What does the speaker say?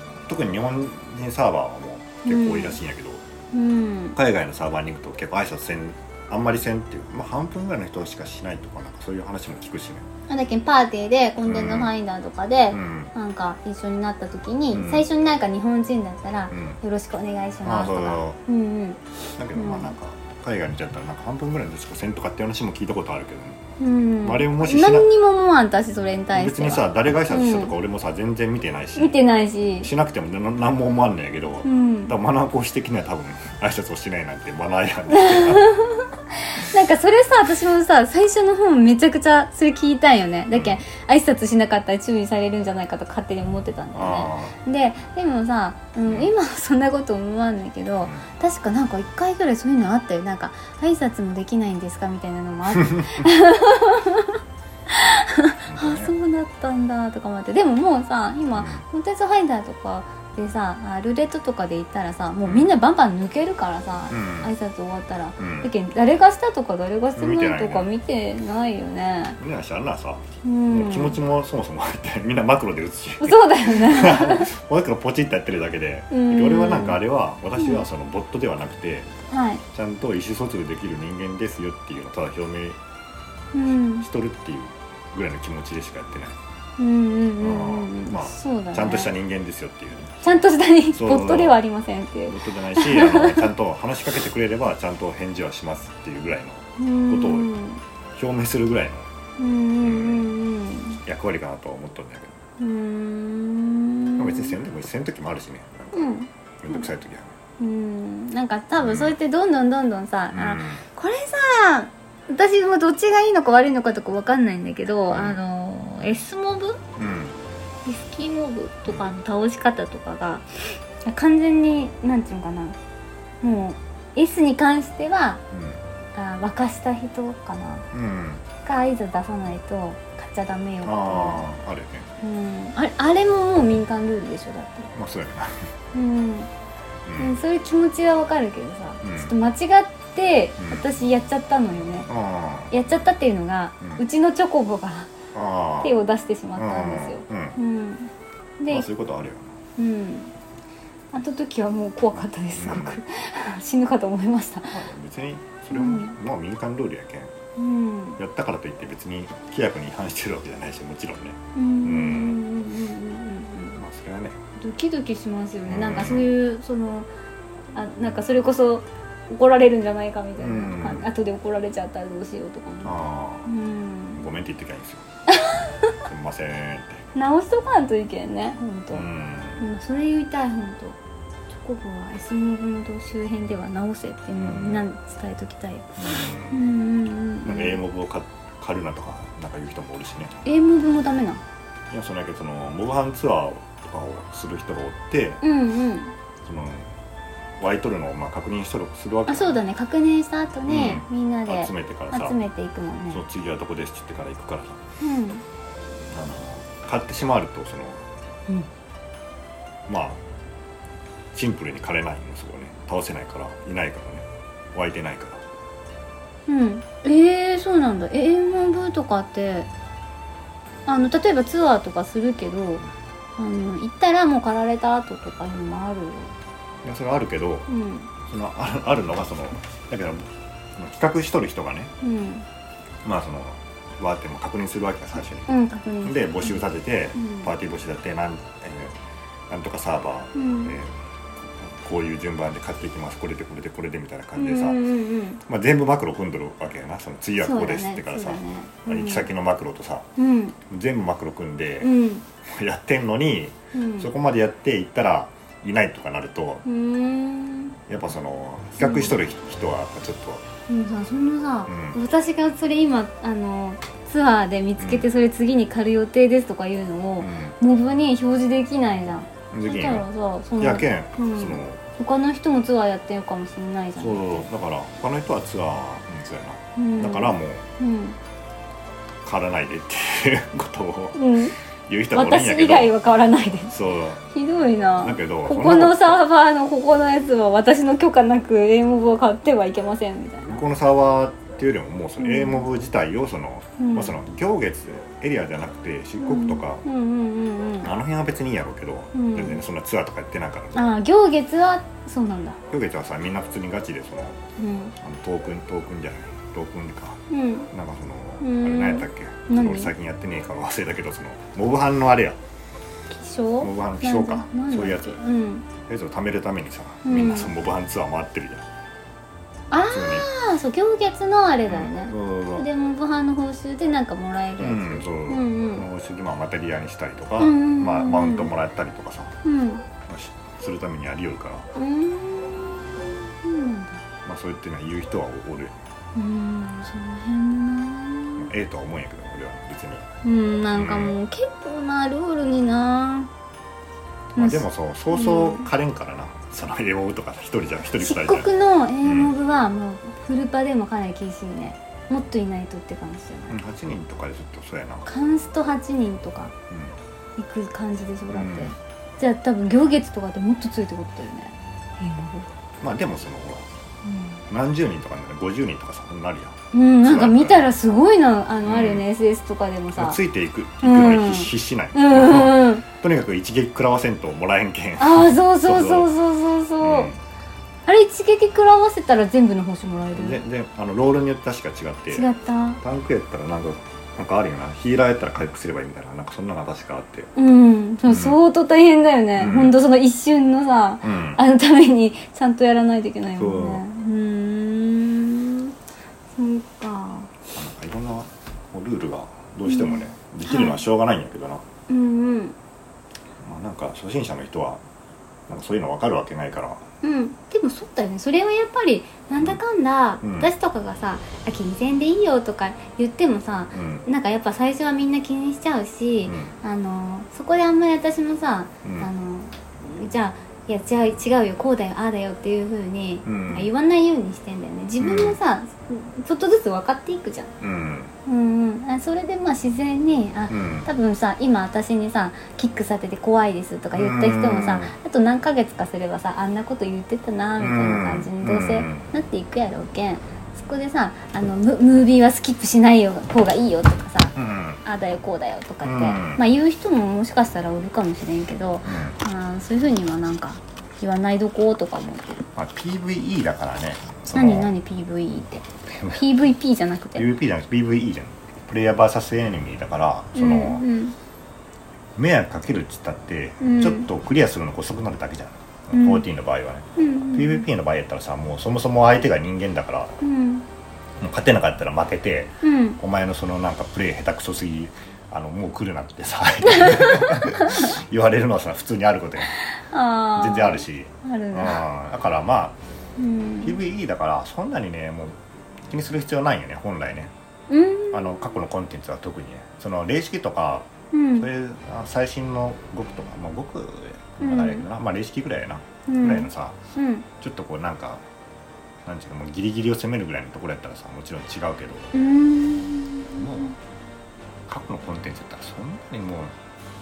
特に日本人サーバーはもう結構多いらしいんやけど、うん海外のサーバーに行くと結構挨拶せんあんまりせんっていう、まあ、半分ぐらいの人しかしないとかなんかそういう話も聞くしね、なんだっけパーティーでコンテンツファインダーとかでう、んなんか一緒になった時に、うん最初になんか日本人だったらう、ん、よろしくお願いしままあすそとうかそうんうんうだけどまあなんか海外に行っちゃったらなんか半分ぐらいの人しかせんとかって話も聞いたことあるけどね、うん、あれをもししな何にも思わん私それに対し別てはにさ誰が挨拶したとか俺もさ全然見てないし、見てないし、しなくてもな何も思わんねんやけど、うん、だなんからマナー講師的には多分挨拶をしないなんてマナー違反かそれさ私もさ最初の方めちゃくちゃそれ聞いたんよねだけん挨拶しなかったら注意されるんじゃないかと勝手に思ってたんだよあねででもさ、うん、うん今はそんなこと思わんだけど、あ、確かなんか1回ぐらいそういうのあったよなんか挨拶もできないんですかみたいなの もあってあうんそうだったんだとか思ってでももうさう今んコンテンツハイダーとかでさあルーレットとかで行ったらさもうみんなバンバン抜けるからさ、うん挨拶終わったら。うんだけど誰がしたとか誰がしてないとか見見てないよね。みんなしあんなさ、うん、気持ちもそもそもあってみんなマクロで打つしそうだよ ね。マクロポチッとやってるだけで、うん俺はなんかあれは私はそのボットではなくて、はい。ちゃんと意思疎通できる人間ですよっていうのをただ表明うん。しとるっていうぐらいの気持ちでしかやってない、うんうんうんうん。まあそうだね。ちゃんとした人間ですよっていうちゃんとしたにそうボットではありませんっていうボットじゃないしあのちゃんと話しかけてくれればちゃんと返事はしますっていうぐらいのうんことをうん表明するぐらいのうんうん役割かなとは思っとるんだけど、うんまあ別にせんでもいいせん時もあるしねなんかうんめんどくさい時は、うんなんか多分そうやってどんどんどんどんさ、うんあこれさ私もどっちがいいのか悪いのかとかわかんないんだけど、うんあの S モブうんリスキーモブとかの倒し方とかが完全になんていうのかなもう S に関してはあ沸かした人かなうんうんが合図出さないと買っちゃダメよってあああるよいう、うねん、あれあれももう民間ルールでしょだって、まあそうやなうんうん、そういう気持ちはわかるけどさ、うんちょっと間違ってうん私やっちゃったのよね、あやっちゃったっていうのが、ううんちのチョコボがあああ手を出してしまあったんですよ、うん、うんうん、まであ、そういうことあるようんあった時はもう怖かったですすごく 死ぬかと思いましたな、まあ、別にそれも、うんまあ民間ルールやけんうんうんやったからといって別に規約に違反してるわけじゃないしもちろんねうんうんうんまあそれはねドキドキしますよね、うんなんかそういうそのあなんかそれこそ怒られるんじゃないかみたいな、うんあ後で怒られちゃったらどうしようとかも、あうあん、ごめんって言ってきゃいいん ですよすみませんって直しとかんといけんねほんと、うんうんそれ言いたいほんとチョコボは S モブの周辺では直せっていうのをみんなに伝えときたい、うんうんうん、なんか A モブをか狩るなとかなんか言う人もおるしね A モブもダメなのいやそのやけどそのモブハンツアーとかをする人がおってうんうんその湧いとるのをまあ確認しとるするわけあそうだね確認した後ね、みんなで集めてからさ集めていくもんねその次はどこですって言ってから行くからさうんあの買ってしまうとそのうんまあシンプルに枯れないのそこね倒せないからいないからね湧いてないからうん、えー、そうなんだえ円満部とかってあの例えばツアーとかするけどあの行ったらもう駆られた後とかにもあるよ、いやそれはあるけどうんそのあるあるのがそのだけどその企画しとる人がねうんまあそのわーってもう確認するわけだ最初にうん、確認で募集立てて、うんパーティー募集だってなん,、えーなんとかサーバー、うんえーこういう順番で買っていきますこれでこれでこれでみたいなう感んじうでさ、んうんまあ、全部マクロ組んどるわけやなその次はここですってからそさ、うだね行き先のマクロとさうん全部マクロ組んでう、んやってんのに、うんそこまでやっていったらいないとかなるとうーんやっぱその比較しとる人はやっぱちょっと、でもさそのさ、う私がそれ今あのツアーで見つけてそれ次に狩る予定ですとかいうのうを、ん、モブに表示できないじゃんできだんからよさそのやけん、うんその他の人もツアーやってるかもしれないじゃんそうだから他の人はツアーうんそうやなうんだからもううん変わらないでっていうことをうん、言う人がおるん私やけ以ど外は変わらないです そうひどいなだけどここのそんなサーバーのここのやつは私の許可なく A モブを買ってはいけませんみたいこなこのサーバーっていうよりももうそのうん A モブ自体をその、うんまあ、その行月エリアじゃなくて漆黒とか、うんうんうんうんあの辺は別にいいやろうけど、うん全然そんなツアーとかやってないから、ああ行月はそうなんだ行月はさみんな普通にガチでそのうあのトークントークンじゃないトークンんうかんなんかそのうんあれ何やったっけ何俺最近やってねえから忘れたけどそのモブ班のあれや気象モブ班の気象かなんだそういうやつなんだっけうんやつを貯めるためにさうんみんなそのモブ班ツアー回ってるじゃんあ普通にああそう行月のあれだよね、うんそうそうそうでモブ班の報酬でなんかもらえるうやんつうそうんうんもう一度まあマテリアにしたりとか、うんうんうんうんまあ、マウントもらったりとかさうんまあしするためにやりよるから、うーんそうなんだまあ、そう言ってね言う人はおるうーんその辺もなええとは思うんやけど俺は別に、うんなんかもう結構なルールになまうあ、んでもそうそうそう枯れんからな、その英語とかさ一人じゃん一人二漆人じゃん黒の A モブはもうフルパでもかなり厳しいねもっといないとって感じじゃないうん8人とかでちょっとそうやな、うん、カンスト8人とか行く感じでしょだって、うんじゃあ多分行月とかってもっと強いってことだよね A モまあでもそのほらブうん何十人とかになる50人とかさそんなるやんうん、なんか見たらすごいなあの、うんあるよね SS とかでもさついていくいくのうんに必必死ない、うんうんうんとにかく一撃食らわせんともらえんけんああそうそうそうそうそうそう、うんあれ一撃食らわせたら全部の報酬もらえるでであのロールによって確か違って違ったタンクやったらなんかなんかあるよなヒーラーやったら回復すればいいみたいななんかそんなのが確かあってうんそううん相当大変だよね、うんほんとその一瞬のさうんあのためにちゃんとやらないといけないもんねうーんそうかなんかいろんなこうルールがどうしてもね、できるのはしょうがないんやけどな、うんうんまあ、なんか初心者の人はなんかそういうの分かるわけないからうん、でもそうだよねそれはやっぱりなんだかんだ、うん私とかがさ「あ金銭でいいよ」とか言ってもさうんなんかやっぱ最初はみんな気にしちゃううし、んあのそこであんまり私もさ、うんあのじゃあいや違う違うよこうだよああだよっていう風に、うん言わないようにしてんだよね自分もさ、ちょっとずつ分かっていくじゃん、うんうんうん、あそれでまあ自然にあ、うん多分さ今私にさキックされて怖いですとか言った人もさあと何ヶ月かすればさあんなこと言ってたなみたいな感じにどうせうんなっていくやろうけんそこでさあのムムービーはスキップしないよ方がいいよとかさうんああだよこうだよとかって、うんまあ言う人ももしかしたらおるかもしれんけど、あーそういうふうにはなんか言わないどこうとか思ってまあ、PVE だからねその何何 PVE って PVP じゃなくて PVP じゃなくて PVE じゃんプレイヤー VS エネミーだからその、うんうん迷惑かけるっつったって、うんちょっとクリアするのが遅くなるだけじゃん、うん14の場合はね、うんうん PVP の場合やったらさもうそもそも相手が人間だからもうんう勝てなかったら負けてうんお前のそのなんかプレイ下手くそすぎあのもう来るなっ てさ言われるのはさ普通にあることやあー全然あるしあるうんな、だからまあうん、 PVE だからそんなにねもう気にする必要ないよね本来ねうんあの過去のコンテンツは特にねその霊式とかうんそういうあ最新の5句とか、まあ、5句まだあれやけどな、まあ、霊式ぐらいやな、うんぐらいのさうんちょっとこうなんかなんていうかもうギリギリを攻めるぐらいのところやったらさもちろん違うけどうーんもう過去のコンテンツやったらそんなにも